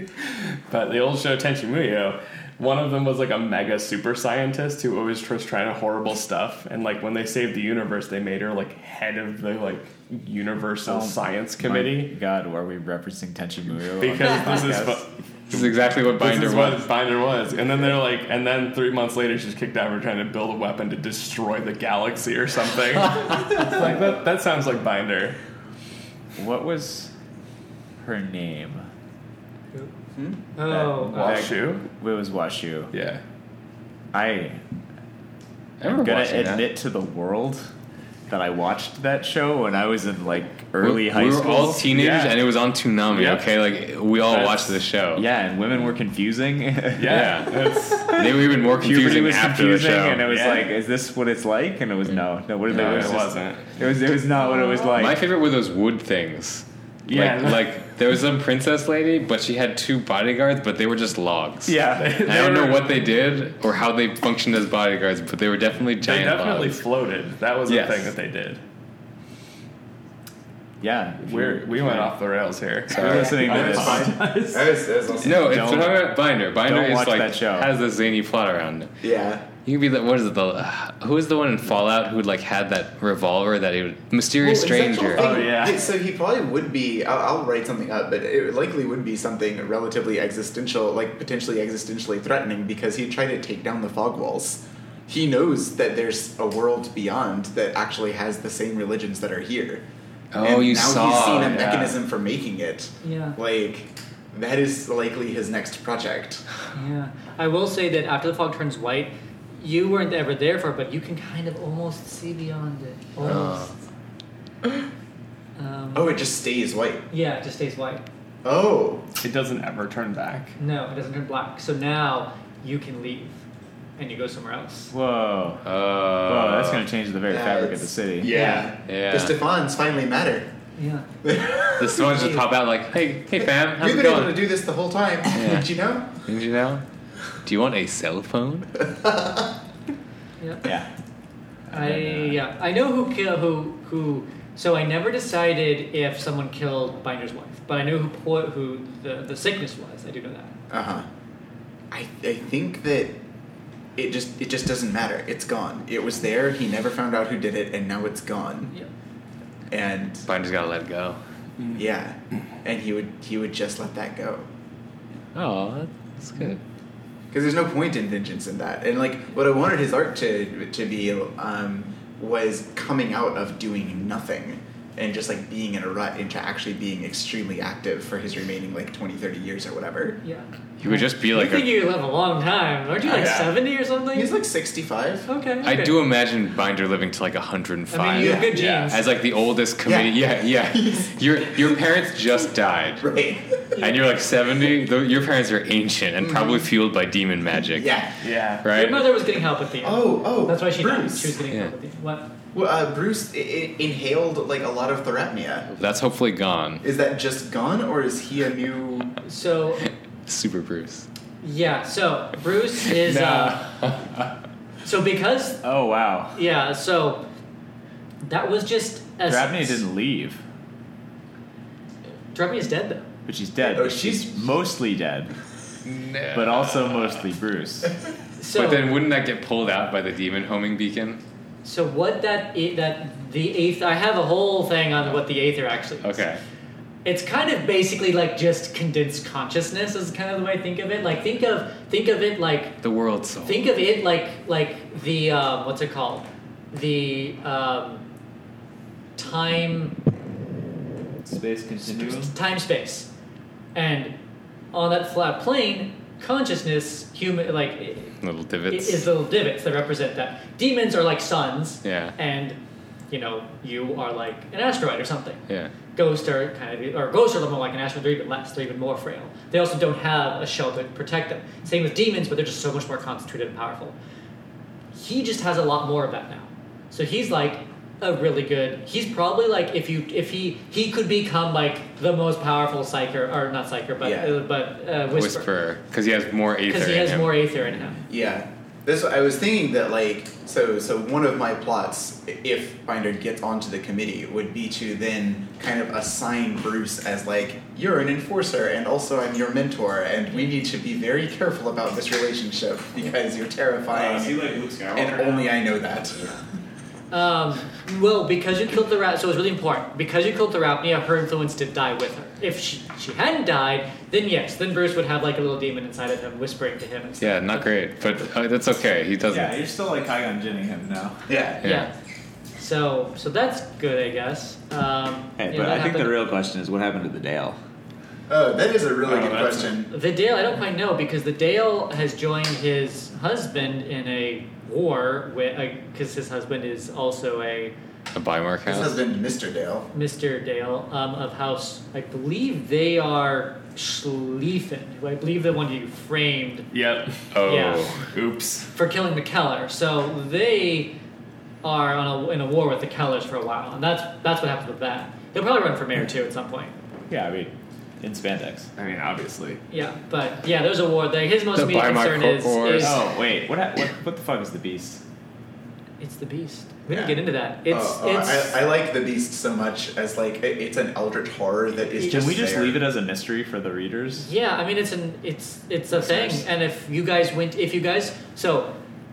but the old show Tenchi Muyo, one of them was like a mega super scientist who always was trying horrible stuff, and like when they saved the universe, they made her like head of the like universal science committee. Oh My God, were we referencing Tenchi Muyo? on this Because this is podcast? fu- This is exactly what Binder this is was. what Binder was. And then they're like, and then three months later, she's kicked out for trying to build a weapon to destroy the galaxy or something. It's like that, that sounds like Binder. what was her name? Oh, That- wow. that- Washu? It was Washu. Yeah. I I I'm remember gonna watching that. admit to the world that I watched that show when I was in like early we, high we were school. all teenagers, Yeah. and it was on Toonami. Yeah. Okay, like we all That's- watched the show. yeah, and women were confusing. Yeah. Yeah. That's, they were even more Puberty confusing was after confusing, the show. and it was Yeah. like, "Is this what it's like?" And it was no, no. What did No, they? it was just- wasn't. It was. It was not what it was like. My favorite were those wood things. Yeah. Like, like there was some princess lady, but she had two bodyguards, but they were just logs. yeah, And I don't know what they did or how they functioned as bodyguards, but they were definitely They giant definitely logs. floated. That was the Yes. Hmm. thing that they did. yeah. if you- We're, we went off the rails here. if you're listening to this. That is, that is also- No, it's Don't- what I'm about Binder. Binder don't is watch like that show. has a zany plot around it. Yeah. You could be the what is it the who is the one in Fallout who like had that revolver that he would mysterious Well, it's actual stranger. thing- Oh, yeah. it- So he probably would be. I'll, I'll write something up, but it likely would be something relatively existential, like potentially existentially threatening, because he tried to take down the fog walls. He knows that there's a world beyond that actually has the same religions that are here. Oh, and you now he's saw, seen a yeah. mechanism for making it. Yeah. Like that is likely his next project. Yeah, I will say that after the fog turns white, you weren't ever there for it, but you can kind of almost see beyond it. Almost. Um, Oh, it just stays white. Yeah, it just stays white. Oh, It doesn't ever turn back. No, it doesn't turn black. So now you can leave, and you go somewhere else. Whoa. Oh, Whoa, that's going to change the very fabric of the That's- city. yeah, Yeah. The Stefans finally matter. Yeah. the swans just pop out like, hey, hey fam, how's We've it been able going? to do this the whole time. Yeah. Did you know? Did you know? Do you want a cell phone? Yeah. Yeah. I yeah. I know who killed who who. So I never decided if someone killed Binder's wife, but I knew who po- who the, the sickness was. I do know that. Uh huh. I, I think that it just it just doesn't matter. It's gone. It was there. He never found out who did it, and now it's gone. Yeah. And Binder's gotta let go. Mm. yeah, and he would he would just let that go Oh, that's good. because there's no point in vengeance in that. And like what I wanted his art to to be um, was coming out of doing nothing and just like being in a rut into actually being extremely active for his remaining like 20 30 years or whatever Yeah. You would just be You like, think a- you live a long time? Aren't you like Yeah. seventy or something? he's like 65 okay, I okay. do imagine Binder living to like I 105. mean, you have Yeah. good genes. Yeah. As like the oldest committee, yeah, yeah. Your your parents just died, right and you're like seventy. Though your parents are ancient and probably fueled by demon magic, yeah Yeah. Your right? mother was getting help at the end. oh oh That's why she died. Bruce. She was getting Yeah. help at the end. What? Well, uh, Bruce I- I- inhaled like a lot of therapnea. That's hopefully gone. Is that just gone, or is he a new? So Super Bruce. yeah, so Bruce is. Uh, so because Oh, wow. yeah, so that was just. A, Drapney didn't leave, Drapney is dead though. but she's dead. Oh, she's mostly dead, No. but also mostly Bruce. So But then wouldn't that get pulled out by the demon homing beacon? so what that i- that the eighth? I have a whole thing on what the aether actually. Is. Okay. It's kind of basically like just condensed consciousness is kind of the way I think of it. Like think of think of it like The world soul. Think of it like like the um, what's it called? The um, time Space continuum. time space, and on that flat plane, consciousness human like it, Little it divots. is little divots that represent that. Demons are like suns, Yeah. and you know you are like an asteroid or something. Yeah. Ghosts are kind of, or ghosts are more like an asteroid, they're even less, they're even more frail. They also don't have a shell to protect them. Same with demons, but they're just so much more concentrated and powerful. He just has a lot more of that now. So he's like a really good. He's probably like if you if he he could become like the most powerful psyker or not psyker but Yeah. uh, but uh, whisper Whisper, because he has more aether. because he in has him. more aether in him. Yeah. This I was thinking that like so so one of my plots i- if Binder gets onto the committee would be to then kind of assign Bruce as like you're an enforcer and also I'm your mentor and we need to be very careful about this relationship because you're terrifying Uh, is he like Luke Skywalker? and now? only I know that. Um, well, because you killed the rat, so it's really important. Because you killed the Rapnia, her influence did die with her. If she, she hadn't died, then yes, then Bruce would have like a little demon inside of him whispering to him. And stuff. Yeah, not great, but uh, that's okay. He doesn't. Yeah, you're still like Kygon Jinning him now. Yeah. yeah. So, so that's good, I guess. Um, you Hey, know, but that I think the happened- real question is what happened to the Dale? Oh, that is a really Oh, good that's- question. The Dale, I don't quite know because the Dale has joined his husband in a war because his husband is also a A Bymark His house. husband, Mr. Dale. Mr. Dale um, of House. I believe they are Schlieffen, who I believe the one you framed Yep. Oh. Yeah. Oops. for killing the Keller. So they are on a, in a war with the Kellers for a while, and that's that's what happens with that. They'll probably run for mayor too at some point. Yeah, I mean, in spandex. I mean, obviously. Yeah, but yeah, there's a war there. His most The immediate Weimar concern is, Court is Oh wait, what, ha- what what the fuck is the beast? it's the beast. We didn't Yeah. get into that. It's oh, oh, it's. I, I like the beast so much as like it- it's an eldritch horror that is Can just we just there. leave it as a mystery for the readers? yeah, I mean it's an it's it's a That's thing, nice. and if you guys went, if you guys, so